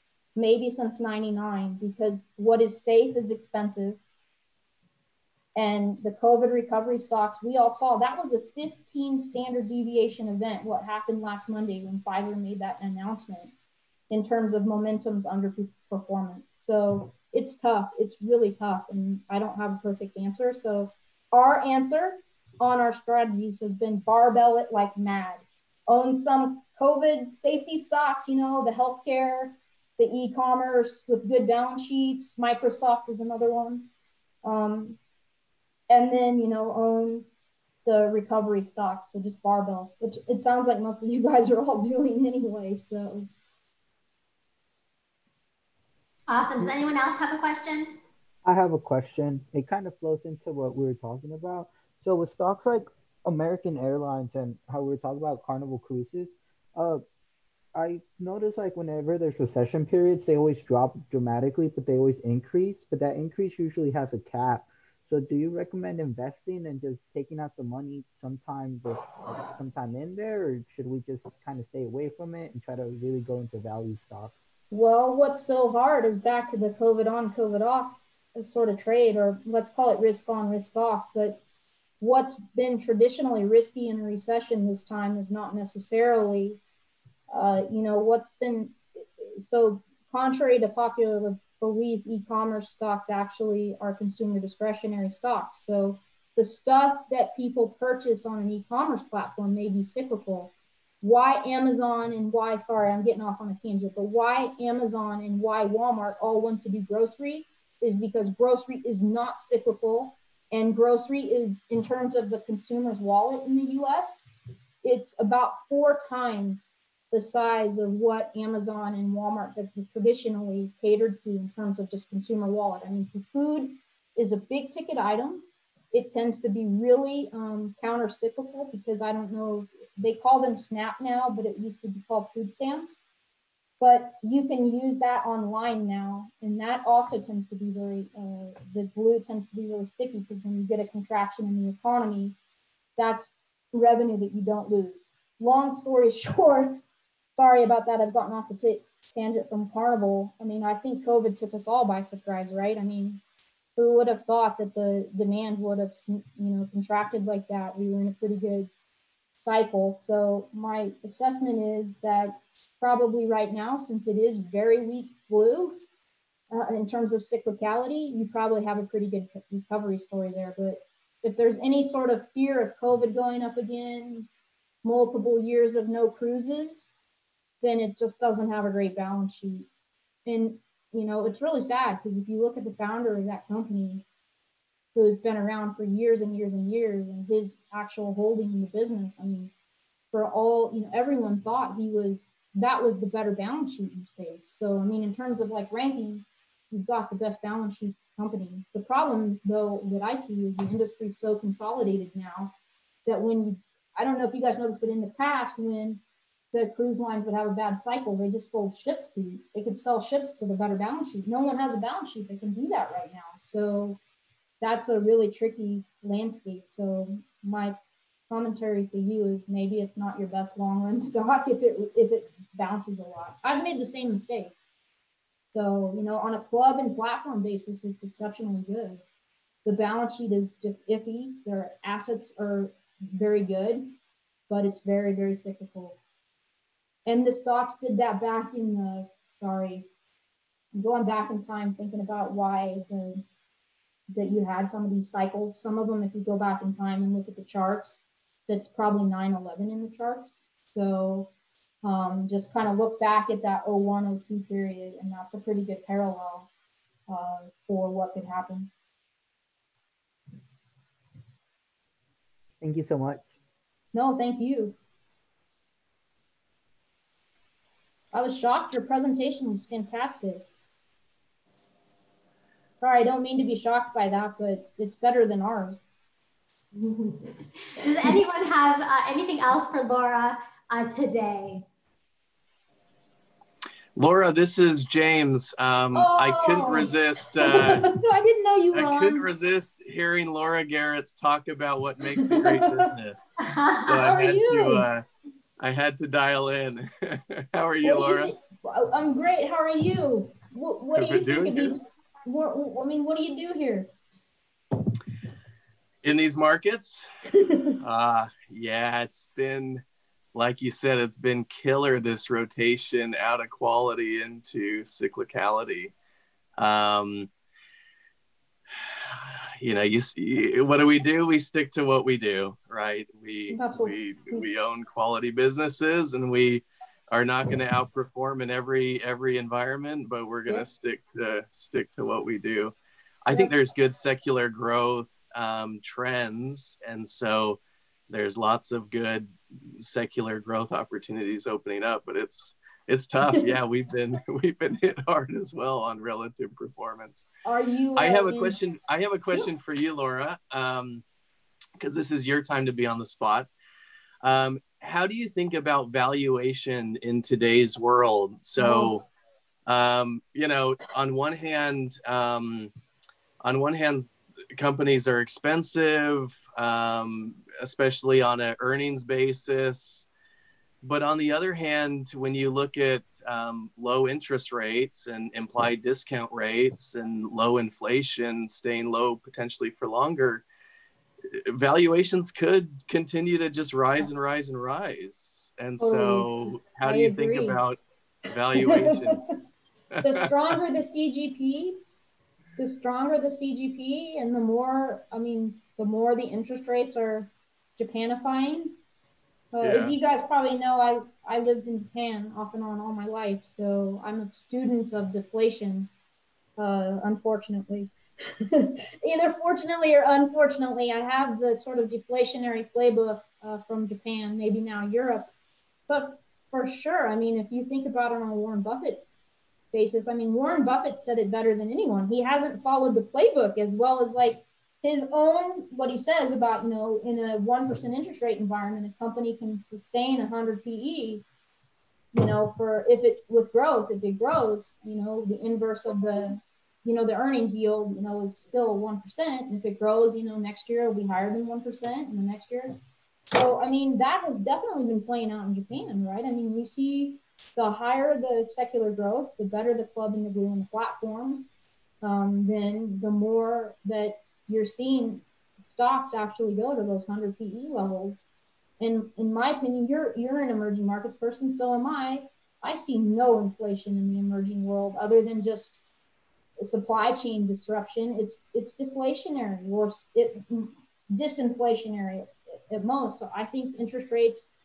maybe since 99, because what is safe is expensive. And the COVID recovery stocks, we all saw that was a 15 standard deviation event, what happened last Monday when Pfizer made that announcement in terms of momentum's underperformance. So it's tough. It's really tough. And I don't have a perfect answer. So our answer on our strategies have been barbell it like mad. Own some COVID safety stocks, you know, the healthcare, the e-commerce with good balance sheets. Microsoft is another one. Um, and then, you know, own the recovery stocks. So just barbell, which it sounds like most of you guys are all doing anyway. So awesome. Does anyone else have a question? I have a question. It kind of flows into what we were talking about. So with stocks like American Airlines and how we were talking about Carnival Cruises, uh, I notice like whenever there's recession periods, they always drop dramatically, but they always increase. But that increase usually has a cap. So do you recommend investing and just taking out the money sometime with sometime in there, or should we just kind of stay away from it and try to really go into value stocks? Well, what's so hard is back to the COVID on, COVID off sort of trade, or let's call it risk on, risk off. But what's been traditionally risky in a recession this time is not necessarily, uh, you know, what's been so contrary to popular belief, e-commerce stocks actually are consumer discretionary stocks. So the stuff that people purchase on an e-commerce platform may be cyclical. Why Amazon and why, sorry, I'm getting off on a tangent, but why Amazon and why Walmart all want to do grocery is because grocery is not cyclical and grocery is, in terms of the consumer's wallet in the US, it's about four times the size of what Amazon and Walmart have traditionally catered to in terms of just consumer wallet. I mean, food is a big ticket item. It tends to be really um, counter cyclical because I don't know, they call them SNAP now, but it used to be called food stamps but you can use that online now. And that also tends to be very, uh, the glue tends to be really sticky because when you get a contraction in the economy, that's revenue that you don't lose. Long story short, sorry about that. I've gotten off the t- tangent from Carnival. I mean, I think COVID took us all by surprise, right? I mean, who would have thought that the demand would have, you know, contracted like that? We were in a pretty good cycle. So my assessment is that probably right now, since it is very weak glue uh, in terms of cyclicality, you probably have a pretty good recovery story there. But if there's any sort of fear of COVID going up again, multiple years of no cruises, then it just doesn't have a great balance sheet. And you know, it's really sad because if you look at the founder of that company, who's been around for years and years and years, and his actual holding in the business, I mean, for all you know, everyone thought he was that was the better balance sheet in space. So I mean, in terms of like ranking, you've got the best balance sheet company. The problem though that I see is the industry's so consolidated now that when you I don't know if you guys this, but in the past when the cruise lines would have a bad cycle, they just sold ships to they could sell ships to the better balance sheet. No one has a balance sheet that can do that right now. So that's a really tricky landscape. So my commentary for you is maybe it's not your best long run stock if it if it bounces a lot. I've made the same mistake. So, you know, on a club and platform basis, it's exceptionally good. The balance sheet is just iffy. Their assets are very good, but it's very, very cyclical. And the stocks did that back in the, sorry, going back in time, thinking about why the that you had some of these cycles. Some of them, if you go back in time and look at the charts, that's probably 9-11 in the charts. So um, just kind of look back at that 01, 02 period, and that's a pretty good parallel uh, for what could happen. Thank you so much. No, thank you. I was shocked. Your presentation was fantastic. Sorry, I don't mean to be shocked by that, but it's better than ours. Does anyone have uh, anything else for Laura uh, today? Laura, this is James. Um, oh. I couldn't oh. resist. Uh, I didn't know you. I couldn't resist hearing Laura Geritz talk about what makes a great business. so I had you? to. Uh, I had to dial in. How are you, Laura? I'm great. How are you? What, what do you think of these? What, I mean, what do you do here? In these markets? uh, yeah, it's been like you said, it's been killer this rotation out of quality into cyclicality. Um, you know, you, see, what do we do? We stick to what we do, right? We we we own quality businesses, and we are not going to outperform in every every environment, but we're going to stick to stick to what we do. I think there's good secular growth um, trends, and so there's lots of good secular growth opportunities opening up, but it's it's tough. yeah, we've been we've been hit hard as well on relative performance. Are you? I have a question. I have a question for you, Laura, because um, this is your time to be on the spot. Um, how do you think about valuation in today's world? So, um, you know, on one hand, um, on one hand, companies are expensive, um, especially on an earnings basis. But on the other hand, when you look at um, low interest rates and implied discount rates and low inflation staying low potentially for longer, valuations could continue to just rise and rise and rise. And so, how do you think about valuation? the stronger the CGP, the stronger the CGP and the more, I mean, the more the interest rates are Japanifying. Uh, yeah. As you guys probably know, I, I lived in Japan off and on all my life, so I'm a student of deflation, uh, unfortunately. Either fortunately or unfortunately, I have the sort of deflationary playbook uh, from Japan, maybe now Europe. But for sure, I mean, if you think about it on a Warren Buffett basis. I mean, Warren Buffett said it better than anyone. He hasn't followed the playbook as well as like his own what he says about you know in a one percent interest rate environment, a company can sustain a hundred PE. You know, for if it with growth, if it grows, you know, the inverse of the you know the earnings yield, you know, is still one percent. And if it grows, you know, next year it'll be higher than one percent, and the next year. So I mean, that has definitely been playing out in Japan, right? I mean, we see the higher the secular growth, the better the club and the glue and the platform, um, then the more that you're seeing stocks actually go to those 100 PE levels. And in my opinion, you're you're an emerging markets person, so am I. I see no inflation in the emerging world other than just supply chain disruption. It's it's deflationary or it disinflationary at, most. So I think interest rates